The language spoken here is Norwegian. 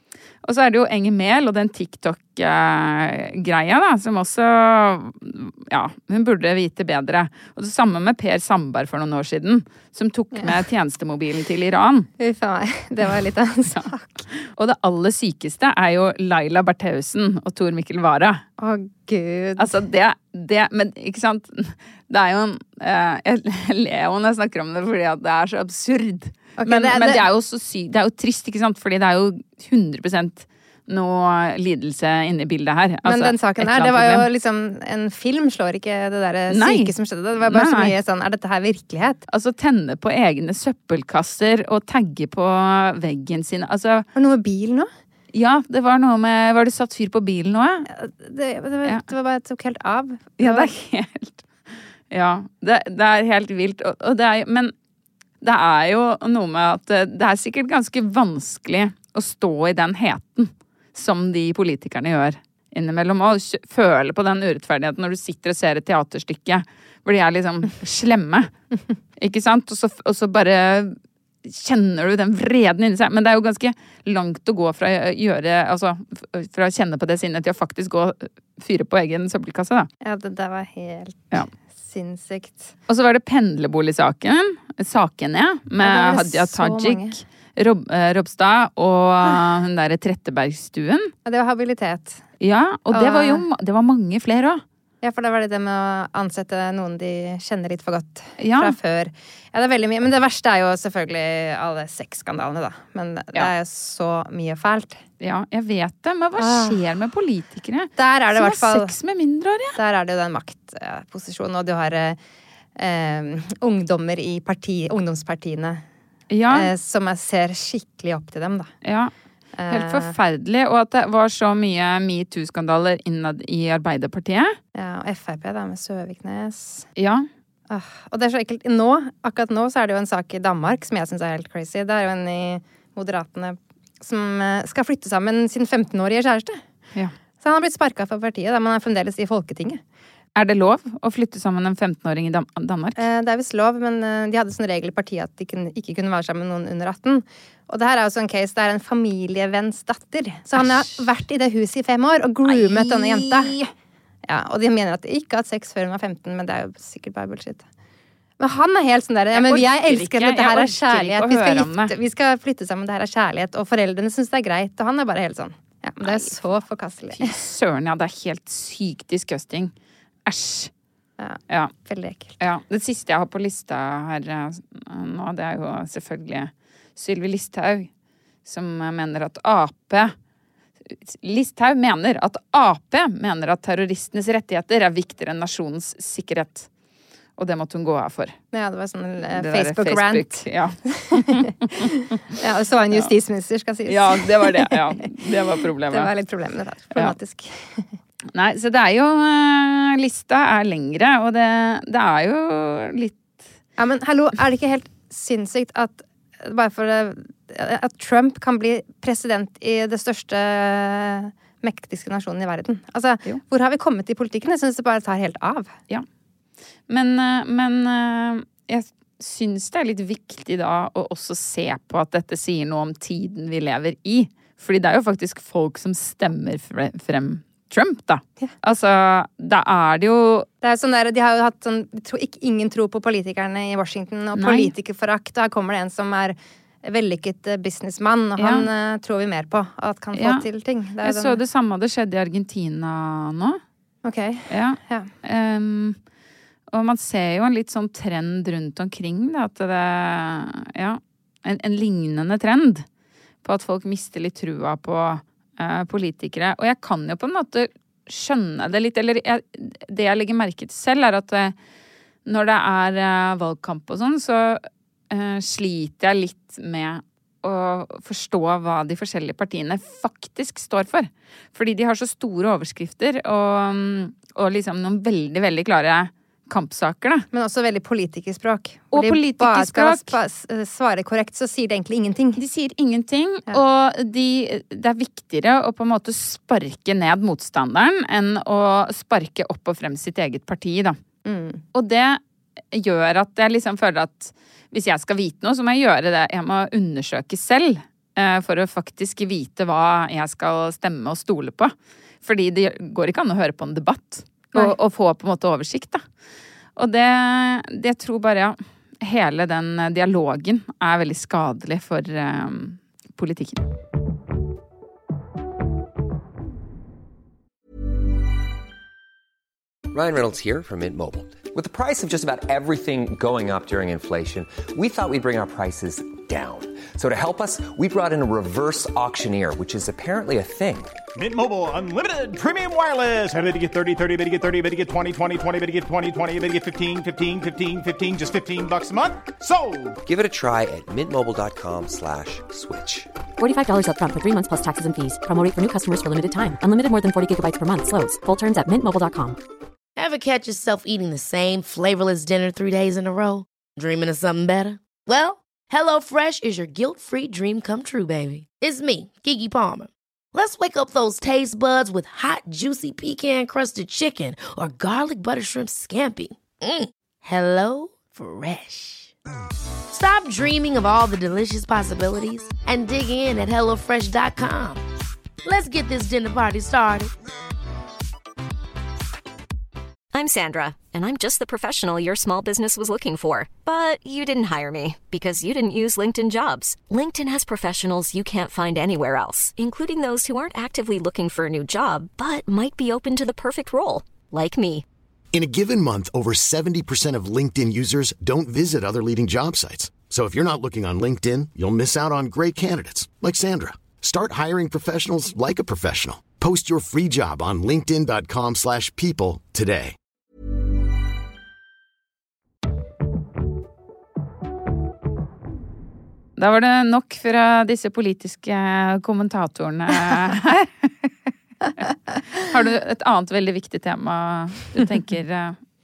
Og så er det jo Enger Mehl og den TikTok-greia, da, som også Ja, hun burde vite bedre. Og det samme med Per Sandberg for noen år siden, som tok med tjenestemobilen til Iran. Uff a meg. Det var litt av en sak. Og det aller sykeste er jo Laila Bertheussen og Tor Mikkel Wara. Å, gud. Altså, det, det Men ikke sant? Det er jo en eh, Jeg ler jo når jeg snakker om det, fordi at det er så absurd. Ok, men, det- men det det- er jo så sykt Det er jo trist, ikke sant? Fordi det er jo 100 noe lidelse inni bildet her. Men Altså, den saken et der, eller det var annet jo problem. liksom En film slår ikke det derre Nei. syke som skjedde. Det var bare så Nei. mye sånn Er dette her virkelighet? Altså tenne på egne søppelkasser og tagge på veggen sin. Altså, Var det noe med bilen òg? ja, det var noe med Var det satt fyr på bilen òg? Det, det, var- Ja. det var bare tok helt av. Ja, det er helt Ja, det, det er helt vilt. Og, og det er, men det er jo noe med at eh, det er sikkert ganske vanskelig å stå i den heten som de politikerne gjør innimellom. Og kj- føle på den urettferdigheten når du sitter og ser et teaterstykke hvor de er liksom slemme. Ikke sant? Og så, og så bare kjenner du den vreden inni seg. Men det er jo ganske langt å gå fra å gjøre Altså f- fra å kjenne på det sinnet til å faktisk gå og fyre på egen søppelkasse, da. Ja, det der var helt Ja. sinnssykt. Og så var det pendlerboligsaken. Sakene, ja. Med Ja, det var det Hadia så mange. Ah. Tajik, Rob, eh, Robstad og eh, hun derre Trettebergstuen. Og det var habilitet. Ja, og det Og- var jo ma- det var mange flere òg. Ja, for da var det det med å ansette noen de kjenner litt for godt Ja. fra før. Ja, det er veldig mye. Men det verste er jo selvfølgelig alle sexskandalene, da. Men det Ja. er jo så mye fælt. Ja, jeg vet det, men hva Ah. skjer med politikere Der er det i som hvert fall har sex med mindreårige? Der er det jo den maktposisjonen, og du har eh, eh, ungdommer i parti, ungdomspartiene Ja, eh, som jeg ser skikkelig opp til dem, da. ja. eh. Helt forferdelig. Og at det var så mye metoo-skandaler innad i Arbeiderpartiet. Ja, og Frp, da, med Søviknes. Ja. Åh, Ah, og det er så ekkelt. Nå, akkurat nå så er det jo en sak i Danmark som jeg syns er helt crazy. Det er jo en i Moderatene som eh, skal flytte sammen sin 15-årige kjæreste. ja. Så han har blitt sparka fra partiet, da, men han er fremdeles i Folketinget. Er det lov å flytte sammen en 15-åring i Dan Danmark? Eh, Det er visst lov, men eh, de hadde sånn regel i partiet at de kunne, ikke kunne være sammen med noen under 18. Og det her er jo sånn case, det er en familievenns datter. Så han har vært i det huset i fem år og groomet denne jenta. Ja, og de mener at de ikke har hatt sex før hun var 15, men det er jo sikkert bare bullshit. Men han er helt sånn der, ja, men Jeg jeg orker elsker ikke, at dette jeg her er orker ikke kjærlighet. å Vi skal, høre om det. gifte, vi skal flytte sammen, det her er kjærlighet. Og foreldrene syns det er greit. Og han er bare helt sånn. Ja, men det er så forkastelig. Fy søren, ja. Det er helt sykt disgusting. Æsj. Ja. Ja, Veldig ekkelt. ja. Det siste jeg har på lista her eh, nå, det er jo selvfølgelig Sylvi Listhaug, som eh, mener at Ap Listhaug mener at Ap mener at terroristenes rettigheter er viktigere enn nasjonens sikkerhet. Og det måtte hun gå av for. Ja, det var sånn eh, Det derre Facebook-rant. Facebook, Ja. Ja, og så var han justisminister, skal sies. ja, det var det. Ja, det var problemet. Det var litt problemene der. Problematisk. Nei, så det er jo eh, Lista er lengre, og det, det er jo litt Ja, men hallo, er det ikke helt sinnssykt at bare for det, at Trump kan bli president i det største mektigste nasjonen i verden? Altså, Jo. hvor har vi kommet i politikken? Jeg syns det bare tar helt av. Men, eh, men eh, jeg syns det er litt viktig da å også se på at dette sier noe om tiden vi lever i. Fordi det er jo faktisk folk som stemmer fre- frem Trump, da. Altså, da er det jo Det er jo sånn der, de har jo hatt sånn de tror ikke, Ingen tro på politikerne i Washington, og Nei. politikerforakt. Og her kommer det en som er vellykket eh, businessmann, og Ja. han eh, tror vi mer på at kan få Ja. til ting. Det er sånn, Jeg jo så den- det samme hadde skjedd i Argentina nå. Ok. Ja. Ja. Ehm, og man ser jo en litt sånn trend rundt omkring, da, at det Ja. En, en lignende trend på at folk mister litt trua på eh, politikere. Og jeg kan jo på en måte skjønne det litt, eller jeg, det jeg legger merke til selv, er at eh, når det er eh, valgkamp og sånn, så eh, sliter jeg litt med å forstå hva de forskjellige partiene faktisk står for. Fordi de har så store overskrifter og, mm, og liksom noen veldig, veldig klare kampsaker, da. Men også veldig politikerspråk. Og Hvor de bare skal politikerspråk. spa- s- svare korrekt, så sier det egentlig ingenting. De sier ingenting, og de, det er viktigere å på en måte sparke ned motstanderen enn å sparke opp og frem sitt eget parti, da. Og det gjør at jeg liksom føler at hvis jeg skal vite noe, så må jeg gjøre det. Jeg må undersøke selv eh, for å faktisk vite hva jeg skal stemme og stole på. Fordi det går ikke an å høre på en debatt og, og få på en måte oversikt, da. Og det, det jeg tror bare ja, hele den eh, dialogen er veldig skadelig for eh, politikken. Ryan Reynolds here from Mint Mobile. With the price of just about everything going up during inflation, we thought we'd bring our prices down. So to help us, we brought in a reverse auctioneer, which is apparently a thing. Mint Mobile unlimited premium wireless. Ready to get 30, 30, bit to get 30, bit to get 20, 20, 20, bit to get 20, 20, bit to get 15, 15, 15, 15 just 15 bucks a month. Sold. Give it a try at mintmobile.com slash switch. $45 up front for three months plus taxes and fees. Promo rate for new customers for limited time. Unlimited more than 40 gigabytes per month. Slows. Full terms at mintmobile.com. Ever catch yourself eating the same flavorless dinner three days in a row? Dreaming of something better? Well, HelloFresh is your guilt-free dream come true, baby. It's me, Kiki Palmer. Let's wake up those taste buds with hot, juicy pecan-crusted chicken or garlic butter shrimp scampi. Mm. Hello Fresh. Stop dreaming of all the delicious possibilities and dig in at HelloFresh.com. Let's get this dinner party started. I'm Sandra, and I'm just the professional your small business was looking for. But you didn't hire me because you didn't use LinkedIn jobs. LinkedIn has professionals you can't find anywhere else, including those who aren't actively looking for a new job but might be open to the perfect role, like me. In a given month, over 70% of LinkedIn users don't visit other leading job sites. So if you're not looking on LinkedIn, you'll miss out on great candidates like Sandra. Start hiring professionals like a professional. Post your free job on linkedin.com/people slash people today. Da var det nok fra disse politiske kommentatorene her. Har du et annet veldig viktig tema du tenker eh,